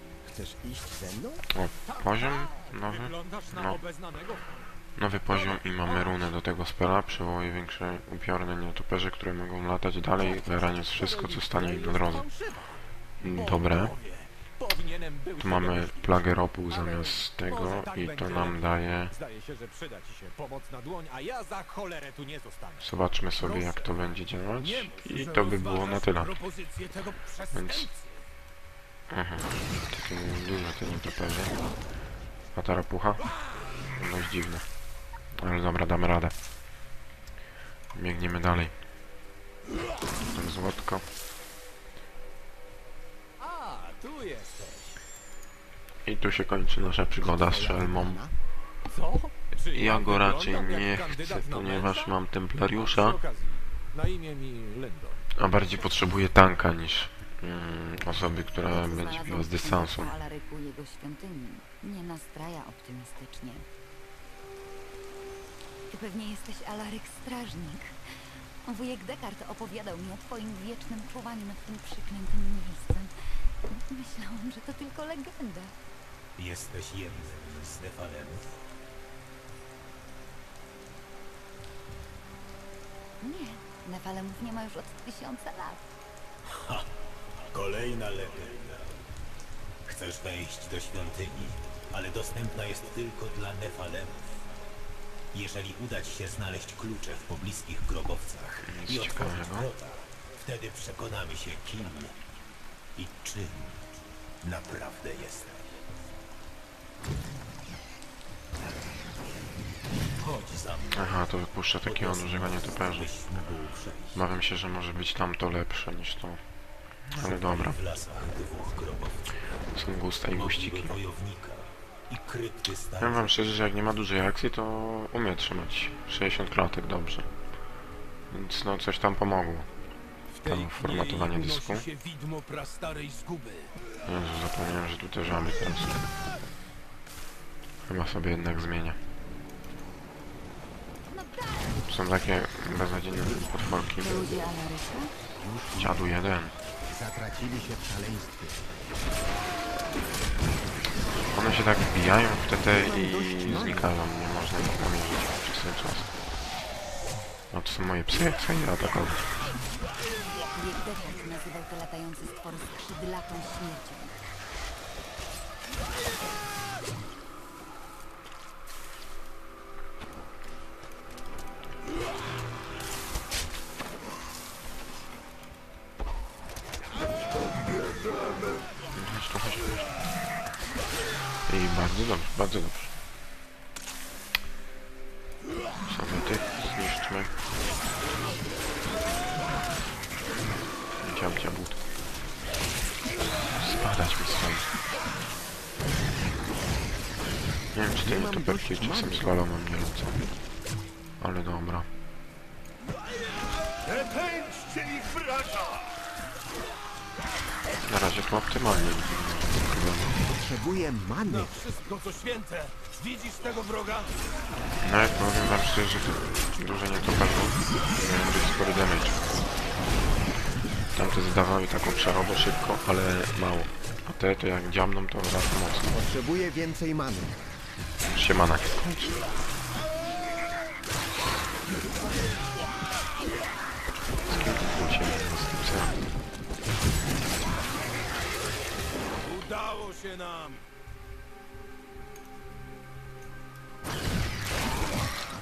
Chcesz iść ze mną? O, poziom nowy, Wyglądasz na no. obeznanego. nowy poziom i mamy runę do tego spela. Przywołuje większe upiorne nietoperze, które mogą latać dalej, raniąc wszystko, co stanie im na drodze. Dobre. Powinienem był Tu mamy plagę ropu zamiast tego i to nam daje... Zdaje się, że przyda ci się pomocna dłoń, a ja za cholerę tu nie zostanę. Zobaczmy sobie jak to będzie działać i to by było na tyle. Propozycję tego Więc... przestępcy. Mhm. Takie duże te nietoperze. A ta rapucha? Dość dziwne. Ale dobra, damy radę. Biegniemy dalej. Tam złotko. A, tu jesteś. I tu się kończy nasza przygoda z Szelmą. Ja go raczej nie chcę, ponieważ mam Templariusza, a bardziej potrzebuję tanka niż mm, osoby, która będzie biła z w dystansu. Alaryku jego świątyni nie nastraja optymistycznie. Ty pewnie jesteś Alaryk Strażnik. Wujek Descartes opowiadał mi o twoim wiecznym czuwaniu nad tym przeklętym miejscem. Myślałam, że to tylko legenda. Jesteś jednym z Nefalemów. Nie, Nefalemów nie ma już od tysiąca lat. Kolejna legenda. Chcesz wejść do świątyni, ale dostępna jest tylko dla Nefalemów. Jeżeli uda ci się znaleźć klucze w pobliskich grobowcach Nic i otworzyć ciekawego. wrota, wtedy przekonamy się kim i czym naprawdę jesteś. Chodź za mną. Aha, to wypuszcza takie używanie toperzy. byś mógł przejść. Obawiam się, że może być tamto lepsze niż to. Ale dobra, są gusta i guściki. Powiem wam szczerze, że jak nie ma dużej akcji, to umie trzymać 60 klatek dobrze. Więc no coś tam pomogło. Tam formatowanie dysku. Jezu, zapomniałem, że tu też mamy teraz. Chyba sobie jednak zmienię. Są takie beznadziejne potworki. Dziadu jeden. Zatracili się w szaleństwie. One się tak wbijają w TT i znikają. Nie można ich pomierzyć przez ten czas. No to są moje psy, chcę je atakować. Nazywał te latające stwory skrzydlatą śmiercią. Bardzo dobrze, bardzo dobrze. Sobie tych zniszczmy. Ciamcia but. Spadać mi stąd. Nie wiem, czy to nie to perfil, czasem slalomem nie lecą. Ale dobra. Na razie to optymalnie. Potrzebuję many. Wszystko co święte. Widzisz tego wroga? No jak powiem wam szczerze, to drużenie to pewno miałem dość spory damage. Tamte zdawały taką przerobę szybko, ale mało. A te to jak dziamną to raz mocno. Potrzebuję więcej many. Się mana nie skończy. Nam.